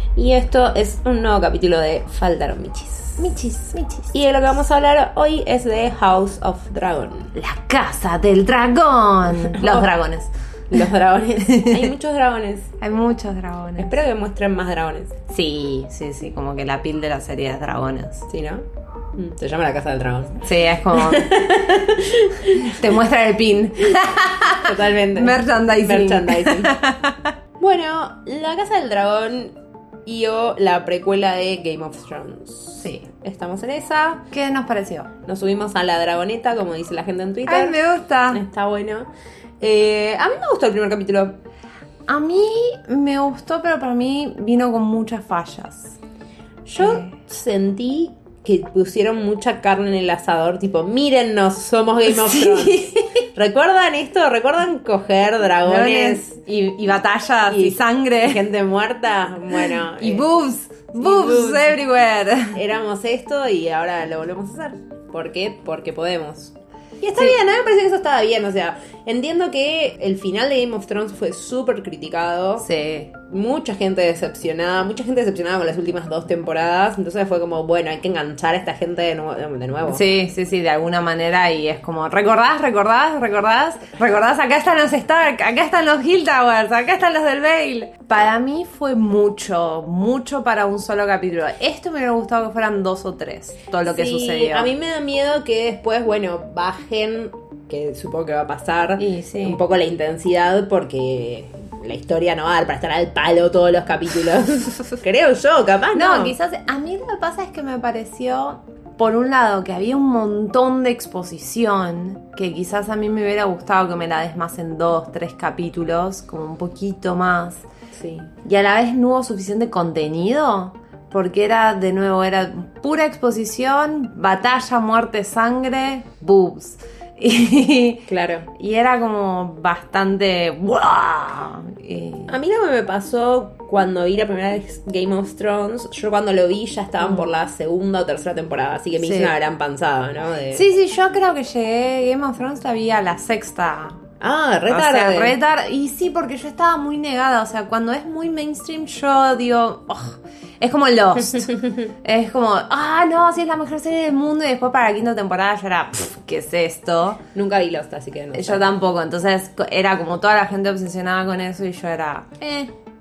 Y esto es un nuevo capítulo de Faltaron Michis. Michis, Michis. Y de lo que vamos a hablar hoy es de House of Dragon. La casa del dragón. Los dragones. Los dragones. Hay muchos dragones. Hay muchos dragones. Espero que muestren más dragones. Sí, sí, sí. Como que la piel de la serie es dragones. ¿Sí, no? Mm, Se llama la Casa del Dragón. Sí, es como. Te muestra el pin. Totalmente. Merchandising. Merchandising. bueno, la Casa del Dragón y o la precuela de Game of Thrones. Sí. Estamos en esa. ¿Qué nos pareció? Nos subimos a la dragoneta, como dice la gente en Twitter. Ay, me gusta. Está bueno. Eh, a mí me gustó el primer capítulo. A mí me gustó, pero para mí vino con muchas fallas. Yo Eh. sentí que pusieron mucha carne en el asador, tipo, mírennos, somos Game of Thrones. ¿Recuerdan esto? ¿Recuerdan coger dragones Dragones y, y batallas y, Y- y sangre gente muerta? Bueno, y eh, boobs, boobs. boobs everywhere. éramos esto y ahora lo volvemos a hacer. ¿Por qué? Porque podemos. Y está bien, a mí me parece que eso estaba bien, o sea, entiendo que el final de Game of Thrones fue súper criticado. Sí. mucha gente decepcionada, mucha gente decepcionada con las últimas dos temporadas, entonces fue como, bueno, hay que enganchar a esta gente de, nuevo de nuevo. Sí, sí, sí, de alguna manera y es como, recordás, recordás, recordás, recordás, acá están los Stark, acá están los Hilltowers, acá están los del Vale. Para mí fue mucho, mucho para un solo capítulo. Esto me hubiera gustado que fueran dos o tres, todo lo que Sí, sucedió. A mí me da miedo que después, bueno, bajen, que supongo que va a pasar, Y sí. un poco la intensidad porque la historia no va a dar para estar al palo todos los capítulos. Creo yo, capaz no. No, quizás a mí lo que pasa es que me pareció, por un lado, que había un montón de exposición, que quizás a mí me hubiera gustado que me la des más en dos, tres capítulos, como un poquito más. Sí. Y a la vez no hubo suficiente contenido, porque era, de nuevo, era pura exposición, batalla, muerte, sangre, boobs. Y, Claro. y era como bastante... ¡guau! Y- A mí lo que me pasó cuando vi la primera vez Game of Thrones, yo cuando lo vi ya estaban por la segunda o tercera temporada, así que me Mm. Sí. hice una gran panzada, ¿no? De- Sí, sí, yo creo que llegué, Game of Thrones la vi a la sexta Ah, re O tarde. sea, re tar- Y sí, porque yo estaba muy negada. O sea, cuando es muy mainstream, yo digo. "Ugh". es como Lost. es como, ah, no, sí es la mejor serie del mundo. Y después para la quinta temporada yo era, "Pff, ¿qué es esto? Nunca vi Lost, así que no. sé. Yo tampoco. Entonces co- era como toda la gente obsesionada con eso y yo era, eh.